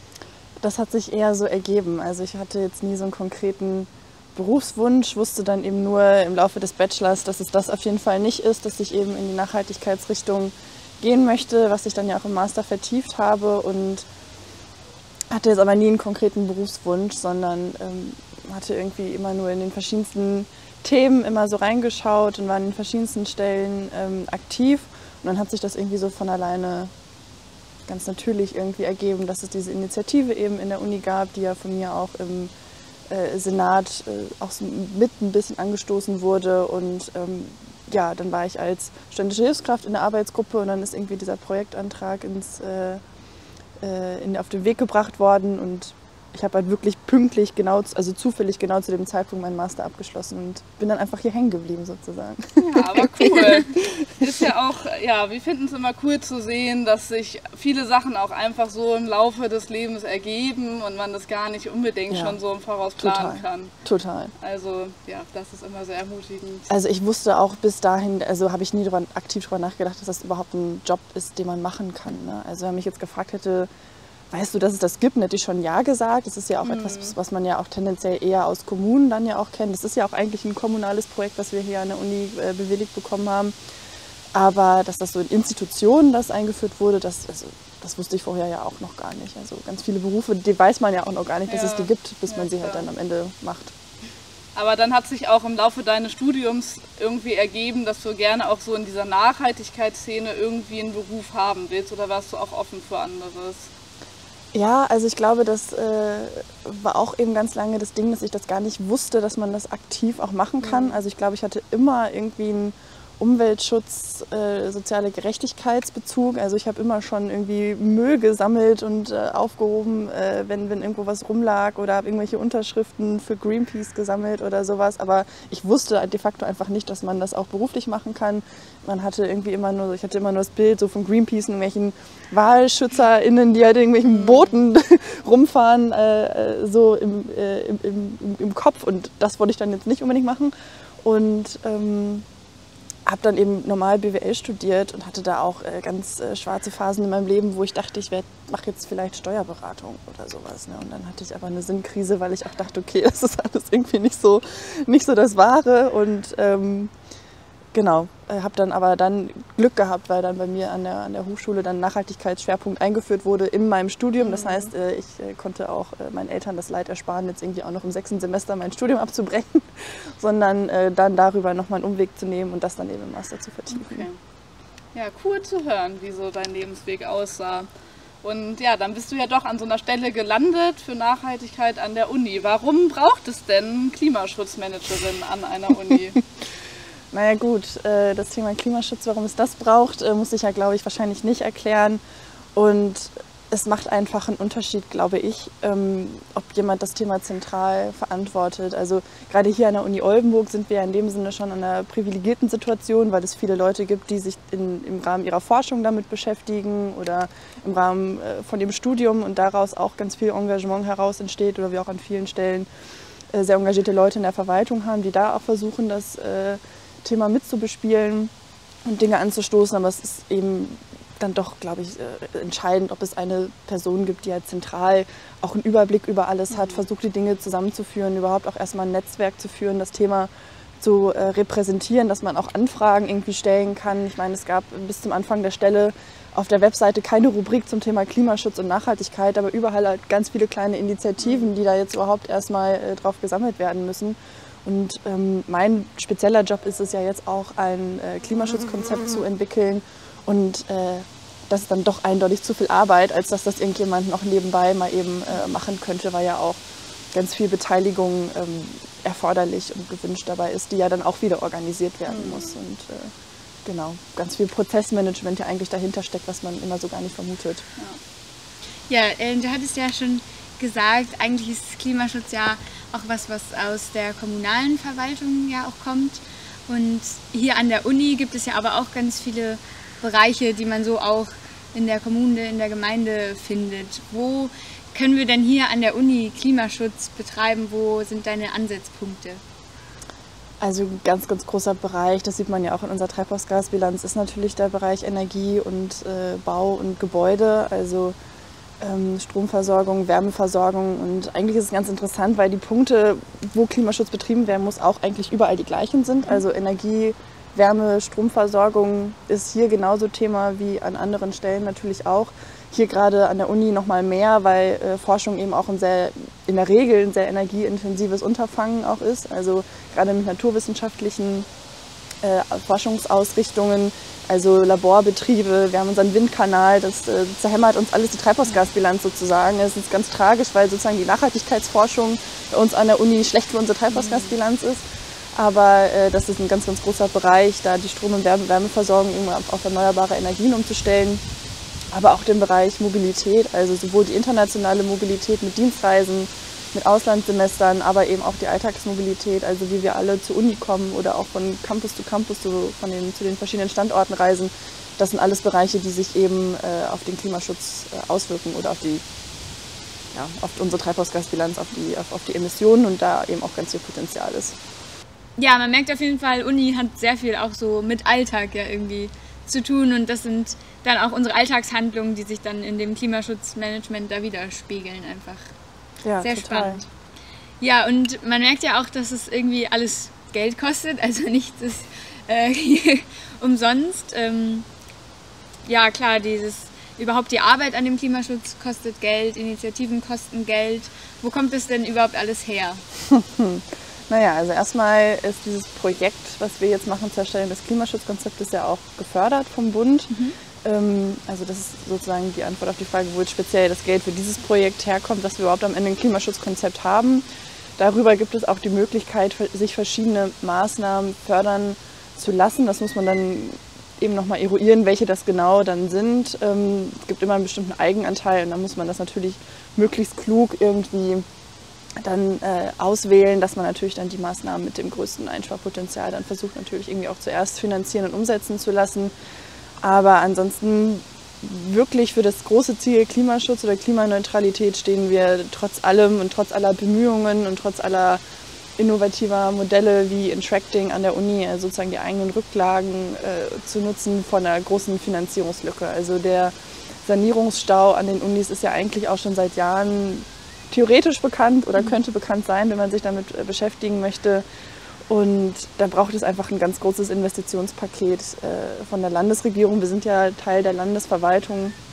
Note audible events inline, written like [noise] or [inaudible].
Das hat sich eher so ergeben. Also ich hatte jetzt nie so einen konkreten Berufswunsch, wusste dann eben nur im Laufe des Bachelors, dass es das auf jeden Fall nicht ist, dass ich eben in die Nachhaltigkeitsrichtung gehen möchte, was ich dann ja auch im Master vertieft habe und hatte jetzt aber nie einen konkreten Berufswunsch, sondern ähm, hatte irgendwie immer nur in den verschiedensten Themen immer so reingeschaut und war an den verschiedensten Stellen ähm, aktiv. Und dann hat sich das irgendwie so von alleine ganz natürlich irgendwie ergeben, dass es diese Initiative eben in der Uni gab, die ja von mir auch im äh, Senat äh, auch so mit ein bisschen angestoßen wurde. Und ähm, ja, dann war ich als studentische Hilfskraft in der Arbeitsgruppe und dann ist irgendwie dieser Projektantrag ins, äh, äh in, auf den Weg gebracht worden und ich habe halt wirklich pünktlich, genau, also zufällig genau zu dem Zeitpunkt meinen Master abgeschlossen und bin dann einfach hier hängen geblieben sozusagen. Ja, aber cool. [laughs] Ist ja auch, ja, wir finden es immer cool zu sehen, dass sich viele Sachen auch einfach so im Laufe des Lebens ergeben und man das gar nicht unbedingt ja, schon so im Voraus planen total, kann. Total. Also ja, das ist immer sehr ermutigend. Also ich wusste auch bis dahin, also habe ich nie drüber, aktiv darüber nachgedacht, dass das überhaupt ein Job ist, den man machen kann. Ne? Also wenn mich jetzt gefragt hätte, weißt du, dass es das gibt? Hätte ich schon Ja gesagt. Das ist ja auch mhm. etwas, was man ja auch tendenziell eher aus Kommunen dann ja auch kennt. Das ist ja auch eigentlich ein kommunales Projekt, was wir hier an der Uni äh, bewilligt bekommen haben. Aber dass das so in Institutionen das eingeführt wurde, das, also, das wusste ich vorher ja auch noch gar nicht. Also ganz viele Berufe, die weiß man ja auch noch gar nicht, dass ja. es die gibt, bis ja, man sie halt klar. halt dann am Ende macht. Aber dann hat sich auch im Laufe deines Studiums irgendwie ergeben, dass du gerne auch so in dieser Nachhaltigkeitsszene irgendwie einen Beruf haben willst oder warst du auch offen für anderes? Ja, also ich glaube, das äh, war auch eben ganz lange das Ding, dass ich das gar nicht wusste, dass man das aktiv auch machen kann. Mhm. Also ich glaube, ich hatte immer irgendwie ein Umweltschutz, äh, soziale Gerechtigkeitsbezug. Also ich habe immer schon irgendwie Müll gesammelt und äh, aufgehoben, äh, wenn, wenn irgendwo was rumlag oder habe irgendwelche Unterschriften für Greenpeace gesammelt oder sowas. Aber ich wusste de facto einfach nicht, dass man das auch beruflich machen kann. Man hatte irgendwie immer nur, ich hatte immer nur das Bild so von Greenpeace und irgendwelchen WahlschützerInnen, die halt irgendwelchen Booten [laughs] rumfahren, äh, äh, so im, äh, im, im, im Kopf. Und das wollte ich dann jetzt nicht unbedingt machen. Und ähm, habe dann eben normal BWL studiert und hatte da auch äh, ganz äh, schwarze Phasen in meinem Leben, wo ich dachte, ich mache jetzt vielleicht Steuerberatung oder sowas. Ne? Und dann hatte ich aber eine Sinnkrise, weil ich auch dachte, okay, [laughs] das ist alles irgendwie nicht so, nicht so das Wahre. Und ähm, genau, äh, habe dann aber dann Glück gehabt, weil dann bei mir an der, an der Hochschule dann Nachhaltigkeitsschwerpunkt eingeführt wurde in meinem Studium. Das mhm. heißt, äh, ich äh, konnte auch meinen Eltern das Leid ersparen, jetzt irgendwie auch noch im sechsten Semester mein Studium abzubrechen, [laughs] sondern dann darüber nochmal einen Umweg zu nehmen und das dann eben im Master zu vertiefen. Okay. Ja, cool zu hören, wie so dein Lebensweg aussah. Und ja, dann bist du ja doch an so einer Stelle gelandet für Nachhaltigkeit an der Uni. Warum braucht es denn Klimaschutzmanagerin an einer Uni? [laughs] Naja gut, äh, das Thema Klimaschutz, warum es das braucht, äh, muss ich ja, glaube ich, wahrscheinlich nicht erklären. Und es macht einfach einen Unterschied, glaube ich, ähm, ob jemand das Thema zentral verantwortet. Also gerade hier an der Uni Oldenburg sind wir in dem Sinne schon in einer privilegierten Situation, weil es viele Leute gibt, die sich in, im Rahmen ihrer Forschung damit beschäftigen oder im Rahmen äh, von dem Studium und daraus auch ganz viel Engagement heraus entsteht oder wir auch an vielen Stellen sehr engagierte Leute in der Verwaltung haben, die da auch versuchen, das Thema mitzubespielen und Dinge anzustoßen. Aber es ist eben dann doch, glaube ich, äh, entscheidend, ob es eine Person gibt, die halt zentral auch einen Überblick über alles hat, mhm. versucht die Dinge zusammenzuführen, überhaupt auch erstmal ein Netzwerk zu führen, das Thema zu äh, repräsentieren, dass man auch Anfragen irgendwie stellen kann. Ich meine, es gab bis zum Anfang der Stelle auf der Webseite keine Rubrik zum Thema Klimaschutz und Nachhaltigkeit, aber überall halt ganz viele kleine Initiativen, die da jetzt überhaupt erstmal äh, drauf gesammelt werden müssen. Und ähm, mein spezieller Job ist es ja jetzt auch, ein äh, Klimaschutzkonzept zu entwickeln. Und äh, das ist dann doch eindeutig zu viel Arbeit, als dass das irgendjemand noch nebenbei mal eben äh, machen könnte, weil ja auch ganz viel Beteiligung ähm, erforderlich und gewünscht dabei ist, die ja dann auch wieder organisiert werden mhm. muss. Und äh, genau, ganz viel Prozessmanagement ja eigentlich dahinter steckt, was man immer so gar nicht vermutet. Ja, ja äh, du hattest ja schon gesagt, eigentlich ist Klimaschutz ja auch was, was aus der kommunalen Verwaltung ja auch kommt. Und hier an der Uni gibt es ja aber auch ganz viele Bereiche, die man so auch in der Kommune, in der Gemeinde findet. Wo können wir denn hier an der Uni Klimaschutz betreiben? Wo sind deine Ansatzpunkte? Also ein ganz, ganz großer Bereich, das sieht man ja auch in unserer Treibhausgasbilanz, ist natürlich der Bereich Energie und äh, Bau und Gebäude. Also Stromversorgung, Wärmeversorgung. Und eigentlich ist es ganz interessant, weil die Punkte, wo Klimaschutz betrieben werden muss, auch eigentlich überall die gleichen sind. Also Energie, Wärme, Stromversorgung ist hier genauso Thema wie an anderen Stellen natürlich auch. Hier gerade an der Uni noch mal mehr, weil äh, Forschung eben auch ein sehr, in der Regel ein sehr energieintensives Unterfangen auch ist. Also gerade mit naturwissenschaftlichen äh, Forschungsausrichtungen also Laborbetriebe, wir haben unseren Windkanal, das äh, zerhämmert uns alles die Treibhausgasbilanz sozusagen. Es ist ganz tragisch, weil sozusagen die Nachhaltigkeitsforschung bei uns an der Uni schlecht für unsere Treibhausgasbilanz ist. Aber äh, das ist ein ganz, ganz großer Bereich, da die Strom- und Wärmeversorgung auf erneuerbare Energien umzustellen. Aber auch den Bereich Mobilität, also sowohl die internationale Mobilität mit Dienstreisen, mit Auslandssemestern, aber eben auch die Alltagsmobilität, also wie wir alle zur Uni kommen oder auch von Campus zu Campus zu, von den, zu den verschiedenen Standorten reisen. Das sind alles Bereiche, die sich eben äh, auf den Klimaschutz äh, auswirken oder auf die ja, auf unsere Treibhausgasbilanz, auf die, auf, auf die Emissionen und da eben auch ganz viel Potenzial ist. Ja, man merkt auf jeden Fall, Uni hat sehr viel auch so mit Alltag ja irgendwie zu tun und das sind dann auch unsere Alltagshandlungen, die sich dann in dem Klimaschutzmanagement da widerspiegeln einfach. Ja, Sehr total. spannend. Ja, und man merkt ja auch, dass es irgendwie alles Geld kostet, [laughs] also nichts ist äh, [laughs] umsonst. Ähm, ja, klar, dieses überhaupt die Arbeit an dem Klimaschutz kostet Geld, Initiativen kosten Geld. Wo kommt es denn überhaupt alles her? [laughs] naja, also erstmal ist dieses Projekt, was wir jetzt machen zur Erstellung des Klimaschutzkonzeptes ja auch gefördert vom Bund. Mhm. Ähm, also das ist sozusagen die Antwort auf die Frage, wo jetzt speziell das Geld für dieses Projekt herkommt, dass wir überhaupt am Ende ein Klimaschutzkonzept haben. Darüber gibt es auch die Möglichkeit, sich verschiedene Maßnahmen fördern zu lassen. Das muss man dann eben nochmal eruieren, welche das genau dann sind. Ähm, es gibt immer einen bestimmten Eigenanteil und dann muss man das natürlich möglichst klug irgendwie dann äh, auswählen, dass man natürlich dann die Maßnahmen mit dem größten Einsparpotenzial dann versucht natürlich irgendwie auch zuerst finanzieren und umsetzen zu lassen. Aber ansonsten wirklich für das große Ziel Klimaschutz oder Klimaneutralität stehen wir trotz allem und trotz aller Bemühungen und trotz aller innovativer Modelle wie Intracting an der Uni, also sozusagen die eigenen Rücklagen äh, zu nutzen, von einer großen Finanzierungslücke. Also der Sanierungsstau an den Unis ist ja eigentlich auch schon seit Jahren theoretisch bekannt oder könnte bekannt sein, wenn man sich damit äh, beschäftigen möchte. Und da braucht es einfach ein ganz großes Investitionspaket äh, von der Landesregierung. Wir sind ja Teil der Landesverwaltung